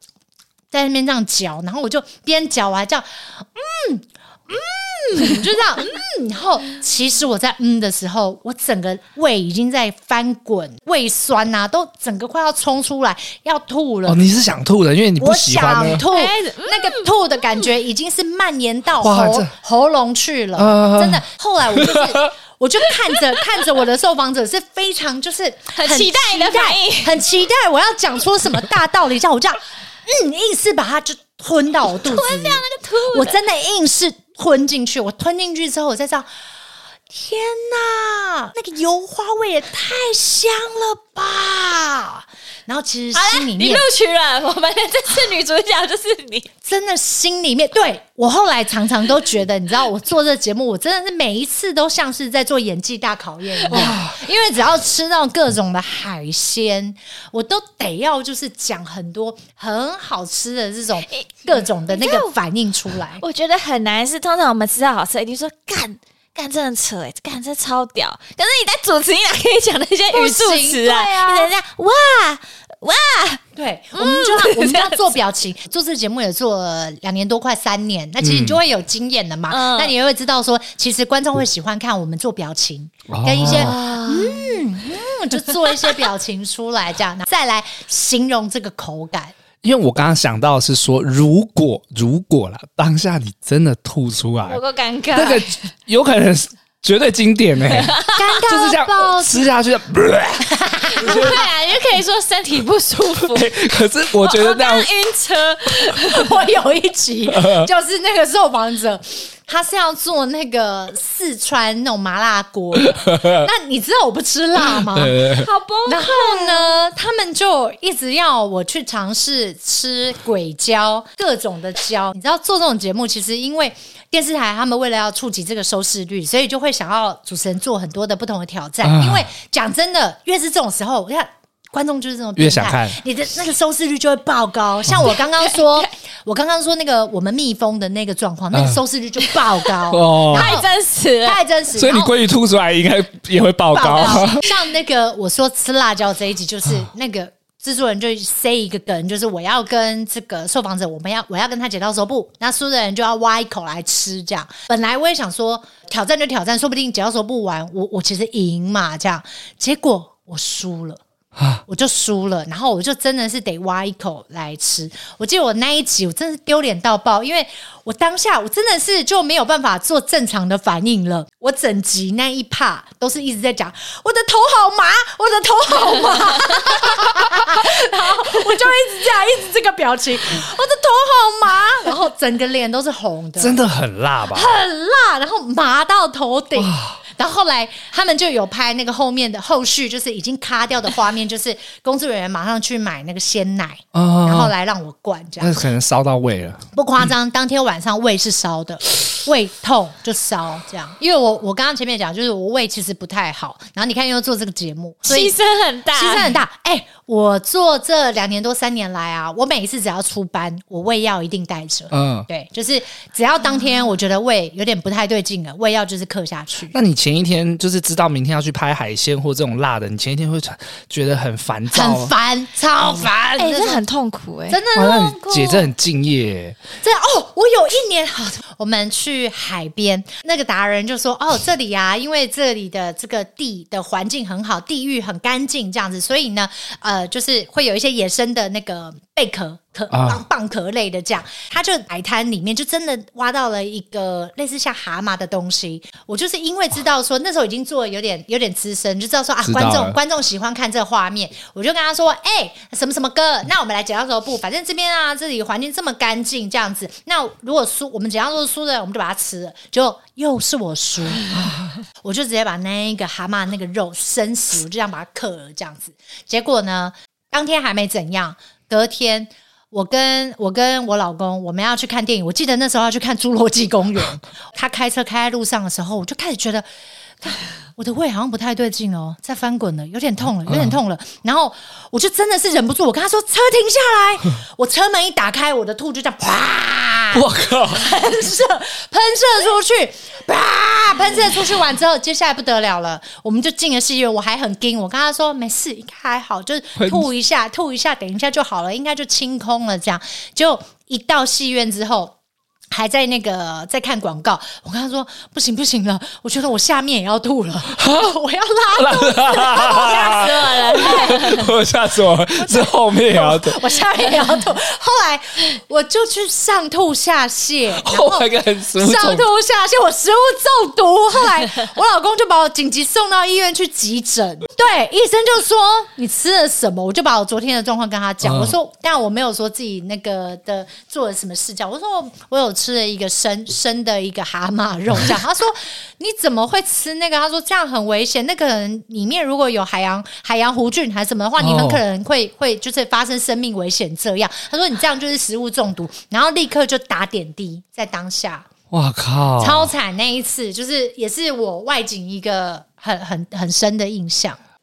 在那边这样嚼，然后我就边嚼我还这样，嗯嗯，就这样嗯。然后其实我在嗯的时候，我整个胃已经在翻滚，胃酸呐、都整个快要冲出来，要吐了。哦，你是想吐的，因为你不我喜欢呢想。吐，哎那个吐的感觉已经是蔓延到哇喉这喉咙去了，啊真的。后来我 就是，我就看着看着我的受访者是非常就是很期待你的期待反应很期待我要讲出什么大道理，像我这样， 嗯，硬是把它就吞到我肚子里，那个吐我真的硬是吞进去。我吞进去之后，我再这样。天哪，那个油花味也太香了吧！然后其实心里你面录取了，我们的这次女主角就是你。真的心里面，对我后来常常都觉得，你知道，我做这节目，我真的是每一次都像是在做演技大考验一样，因为只要吃到各种的海鲜，我都得要就是讲很多很好吃的这种各种的那个反应出来。我觉得很难是，通常我们吃到好吃，一定说干干真的扯哎、欸，干这超屌。可是你在主持，你啊哪可以讲那些语助词不啊？行对啊你等一下，哇哇，嗯对，我们就 要我们就要做表情，做这节目也做了两年多，快三年，那其实你就会有经验了嘛，嗯那你也会知道说，其实观众会喜欢看我们做表情，跟一些嗯就做一些表情出来，这样再来形容这个口感。 因为我刚刚想到是说，如果如果啦，当下你真的吐出来我，够尴尬。 那个有可能是绝对经典呢、尴尬就是这样呃爆吃下去。不会啊，你就可以说身体不 舒服。 可是我觉得那刚样晕车，我有一集就是那个受访者，他是要做那个四川那种麻辣锅，那你知道我不吃辣吗？呃好崩 然后呢，他们就一直要我去尝试吃鬼椒，各种的椒。你知道做这种节目，其实因为电视台他们为了要触及这个收视率，所以就会想要主持人做很多的不同的挑战。啊因为讲真的，越是这种时候，你看。观众就是这种越变想态看你的那个收视率就会爆 高。像我刚刚说，我刚刚说那个我们蜜蜂的那个状况，那个收视率就爆高，啊 哦然太后真实了。太真实。所以你然后鲑鱼吐出来应该也会爆报高。啊告。像那个我说吃辣椒这一集，就是那个制作人就塞一个梗，就是我要跟这个受访者，我们要我要跟他剪刀手布，那输的人就要挖一口来吃。这样，本来我也想说挑战就挑战，说不定剪刀手布完，我我其实赢嘛，这样，结果我输了。我就输了，然后我就真的是得挖一口来吃。我记得我那一集，我真的是丢脸到爆，因为我当下我真的是就没有办法做正常的反应了。我整集那一趴都是一直在讲我的头好麻，我的头好麻， 然后我就一直这样，一直这个表情，我的头好麻，然后整个脸都是红的， 真的很辣吧？很辣，然后麻到头顶。然后后来他们就有拍那个后面的后续，就是已经卡掉的画面，就是工作人员马上去买那个鲜奶，哦然后来让我灌，这那样可能烧到胃了。不夸张。当天晚上胃是烧的，胃痛就烧这样。因为我我刚刚前面讲，就是我胃其实不太好，然后你看又做这个节目，所以牺牲很大，牺牲很大。哎、我做这两年多三年来啊，我每一次只要出班，我胃药一定带着。嗯，对，就是只要当天我觉得胃有点不太对劲了，胃药就是克下 去。那你前一天就是知道明天要去拍海鲜或这种辣的，你前一天会觉得很烦躁很啊。烦，超烦！哎，这真的很痛苦哎。真的哇，哦那很你姐这很敬业这哦，我有一年，好我们去海边，那个达人就说：“哦，这里啊，因为这里的这个地的环境很好，地域很干净，这样子，所以呢，呃，就是会有一些野生的那个贝壳。”壳啊蚌蚌壳类的这样，他就海滩里面就真的挖到了一个类似像蛤蟆的东西。我就是因为知道说那时候已经做得有点有点资深，就知道说啊知道观了众观众喜欢看这画面，我就跟他说：“哎、什么什么哥，那我们来剪刀石头布，反正这边啊，这里环境这么干净，这样子。那如果输，我们剪刀石头输的，我们就把它吃了。就又是我 输，我就直接把那一个蛤蟆那个肉生食，我就这样把它刻了，这样子。结果呢，当天还没怎样，隔天。”我跟我跟我老公，我们要去看电影。我记得那时候要去看《侏罗纪公园》，他开车开在路上的时候，我就开始觉得我的胃好像不太对劲哦，在翻滚了，有点痛了，有点痛了。然后我就真的是忍不住，我跟他说：“车停下来！”我车门一打开，我的吐就这样啪， 我靠，喷射喷射出去，啪！喷射出去完之后，接下来不得了了，我们就进了戏院。我还很惊，我跟他说没事，应该还好，就是吐一下，吐一下，等一下就好了，应该就清空了。这样，就一到戏院之后。还在那个在看广告，我跟他说不行不行了，我觉得我下面也要吐了，我要拉肚子，吓死我了！ 我吓死我了！这后面也要等，我下面也要吐。后来我就去上吐下泻，然 后后来个很舒上服。吐下泻，我食物中毒。后来我老公就把我紧急送到医院去急诊。对，医生就说你吃了什么，我就把我昨天的状况跟他讲。嗯我说，但我没有说自己那个的做了什么事情。我说我我有吃了一个生生的一个蛤蟆肉这样。他说你怎么会吃那个？他说这样很危险，那个人里面如果有海洋海洋弧菌还是什么的话，你很可能会会就是发生生命危险这样。他说你这样就是食物中毒，然后立刻就打点滴在当下。哇靠！超惨那一次，就是也是我外景一个很很很深的印象。